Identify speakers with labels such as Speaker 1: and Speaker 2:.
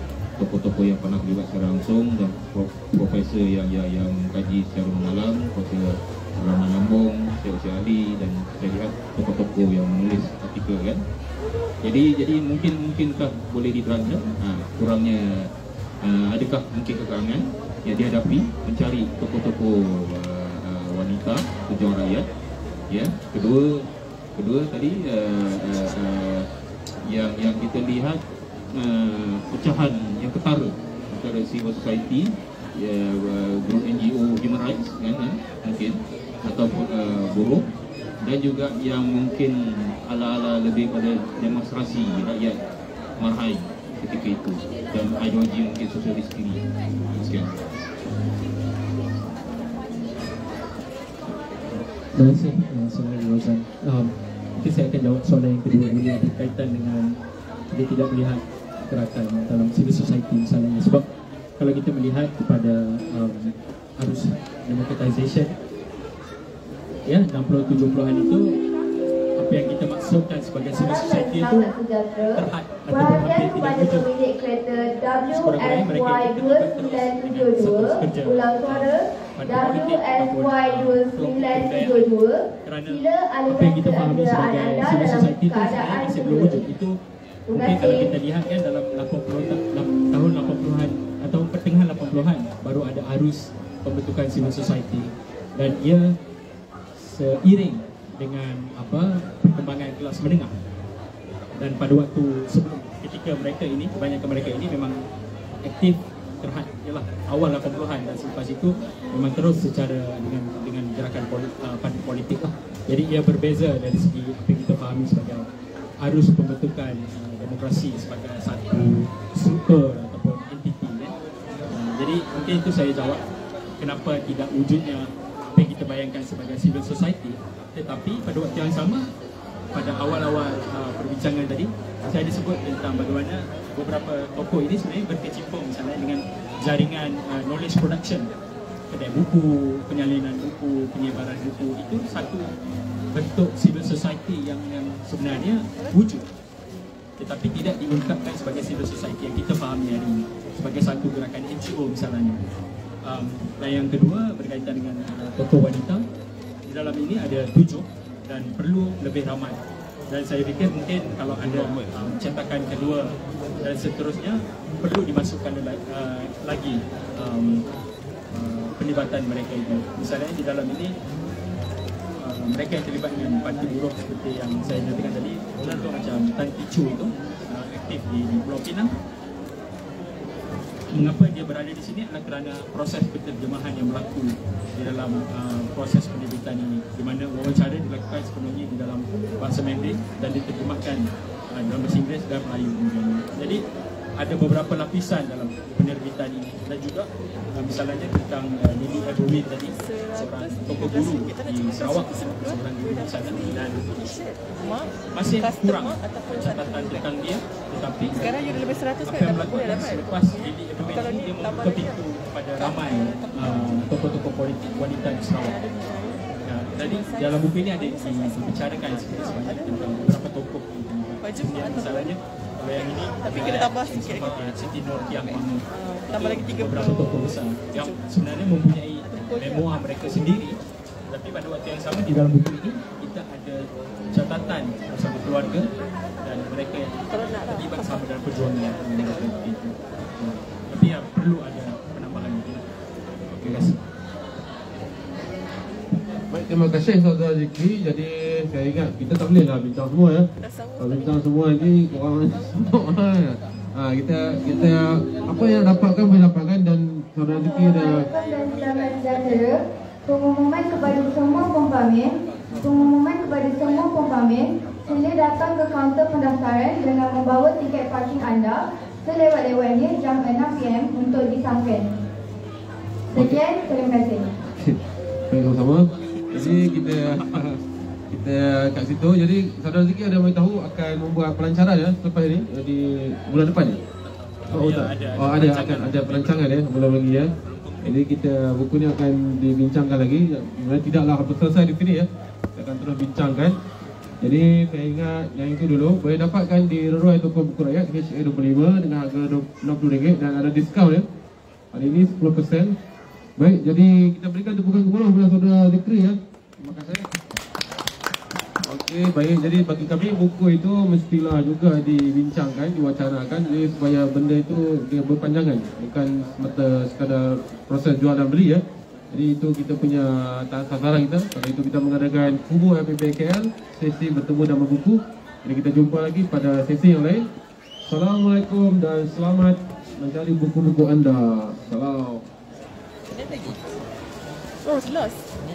Speaker 1: tokoh-tokoh yang pernah terlibat secara langsung dan pro- profesor yang yang yang mengkaji secara mendalam Profesor Rana Lambung, Syed Syed Ali dan saya lihat tokoh-tokoh yang menulis artikel kan? Jadi jadi mungkin mungkinkah boleh diterangkan? Ha, kurangnya uh, adakah mungkin kekurangan yang dihadapi mencari tokoh-tokoh uh, uh, wanita pejuang rakyat? Ya kedua kedua tadi uh, uh, uh, yang yang kita lihat uh, pecahan yang ketara antara civil society ya uh, grup NGO human rights kan eh, mungkin ataupun uh, buruh dan juga yang mungkin ala-ala lebih pada demonstrasi rakyat marhai ketika itu. Dan ideologi mungkin sosialis kiri sekian.
Speaker 2: Terima kasih. Uh, Saudara Rozan. Um, mungkin saya akan jawab soalan yang kedua ini berkaitan dengan kita tidak melihat gerakan dalam civil society misalnya. Sebab kalau kita melihat kepada um, arus democratization ya 60-70an itu apa yang kita maksudkan sebagai civil society itu terhad ataupun hampir tidak
Speaker 3: kepada
Speaker 2: wujud. Sekurang-kurangnya mereka terlibat terus dengan satu
Speaker 3: 2972
Speaker 2: kerja
Speaker 3: ulang suara.
Speaker 2: pada politik ataupun,
Speaker 3: WSY
Speaker 2: uh,
Speaker 3: 2972
Speaker 2: kerana apa yang kita fahami sebagai civil society itu sebenarnya masih belum wujud. Itu mungkin kalau kita lihat kan dalam 80 ta- lam- tahun 80-an atau pertengahan 80-an baru ada arus pembentukan civil society. Dan ia seiring dengan apa perkembangan kelas menengah dan pada waktu sebelum ketika mereka ini kebanyakan mereka ini memang aktif terhad ialah awal 80-an dan selepas itu memang terus secara dengan dengan gerakan politik, uh, parti politik lah. Jadi ia berbeza dari segi apa yang kita fahami sebagai arus pembentukan uh, demokrasi sebagai satu struktur ataupun entiti kan. Uh, jadi mungkin itu saya jawab kenapa tidak wujudnya apa yang kita bayangkan sebagai civil society tetapi pada waktu yang sama pada awal-awal uh, perbincangan tadi saya disebut tentang bagaimana beberapa tokoh ini sebenarnya berkecimpung misalnya dengan jaringan uh, knowledge production. Kedai buku, penyalinan buku, penyebaran buku itu satu bentuk civil society yang yang sebenarnya wujud. Tetapi tidak diungkapkan sebagai civil society yang kita fahami hari ini sebagai satu gerakan NGO misalnya um, dan yang kedua berkaitan dengan uh, tokoh wanita di dalam ini ada tujuh dan perlu lebih ramai. Dan saya fikir mungkin kalau ada um, cetakan kedua dan seterusnya perlu dimasukkan uh, lagi um, uh, penlibatan mereka itu misalnya di dalam ini uh, mereka yang terlibat dengan parti buruh seperti yang saya nyatakan tadi contoh macam Tan Ticu itu uh, aktif di, di Pulau Pinang mengapa dia berada di sini adalah kerana proses penterjemahan yang berlaku di dalam uh, proses penerbitan ini di mana wawancara dilakukan sepenuhnya di dalam bahasa Mandarin dan diterjemahkan uh, dalam bahasa Inggeris dan Melayu. Jadi ada beberapa lapisan dalam penerbitan ini. Dan juga uh, misalnya tentang uh, Lily Edwin tadi seorang tokoh guru di Sarawak seorang guru di sana dan masih kurang catatan tentang dia tetapi
Speaker 4: Sekarang you dah lebih 100
Speaker 2: apa
Speaker 4: kan
Speaker 2: yang
Speaker 4: dapat.
Speaker 2: berlaku selepas Lily Edwin
Speaker 4: Kalau
Speaker 2: ini
Speaker 4: ni
Speaker 2: dia membuka pintu kepada ramai uh, tokoh-tokoh politik wanita di Sarawak. Ya, jadi dalam buku ini ada dibicarakan sebanyak tentang beberapa tokoh. Yang misalnya yang ini
Speaker 4: Tapi kena tambah sikit lagi.
Speaker 2: Siti Nur Tiang Mahmud
Speaker 4: tambah lagi
Speaker 2: Itu
Speaker 4: 30.
Speaker 2: beberapa tokoh besar yang sebenarnya mempunyai memoir mereka sendiri tapi pada waktu yang sama di dalam buku ini kita ada catatan bersama keluarga dan mereka yang
Speaker 4: tak,
Speaker 2: terlibat sama dalam perjuangan itu. Tapi ya perlu ada penambahan itu. Terima kasih.
Speaker 5: Baik, terima kasih saudara Zikri. Jadi saya ingat kita tak boleh lah bincang semua ya. Kalau bincang semua ni orang semua. Ha, kita kita apa yang dapatkan boleh dapatkan dan saudara Zikri ada.
Speaker 3: Pengumuman kepada semua pempamer, pengumuman kepada semua pempamer, sila datang ke kaunter pendaftaran dengan membawa tiket parking anda selewat-lewatnya jam 6 PM untuk disahkan. Sekian, terima kasih.
Speaker 5: Baik sama-sama. Jadi kita kita kat situ. Jadi saudara Zikri ada beritahu akan membuat pelancaran ya selepas ini eh, di bulan depan ya. Oh,
Speaker 2: Ya,
Speaker 5: tak?
Speaker 2: ada- ada
Speaker 5: oh, ada
Speaker 2: perancangan.
Speaker 5: akan ada perancangan ya belum lagi ya. Jadi kita buku ni akan dibincangkan lagi. Sebenarnya tidaklah selesai di sini ya. Kita akan terus bincangkan Jadi saya ingat yang itu dulu boleh dapatkan di Roy Toko Buku Rakyat HA25 dengan harga RM60 dan ada diskaun ya. Hari ini 10%. Baik, jadi kita berikan tepukan kepada saudara Dikri ya. Okey, baik. Jadi bagi kami buku itu mestilah juga dibincangkan, diwacanakan jadi supaya benda itu dia berpanjangan, bukan semata sekadar proses jual dan beli ya. Jadi itu kita punya sasaran kita. Kalau itu kita mengadakan kubu FPBKL, sesi bertemu dan berbuku. Jadi kita jumpa lagi pada sesi yang lain. Assalamualaikum dan selamat mencari buku-buku anda. Salam.
Speaker 4: Oh, last.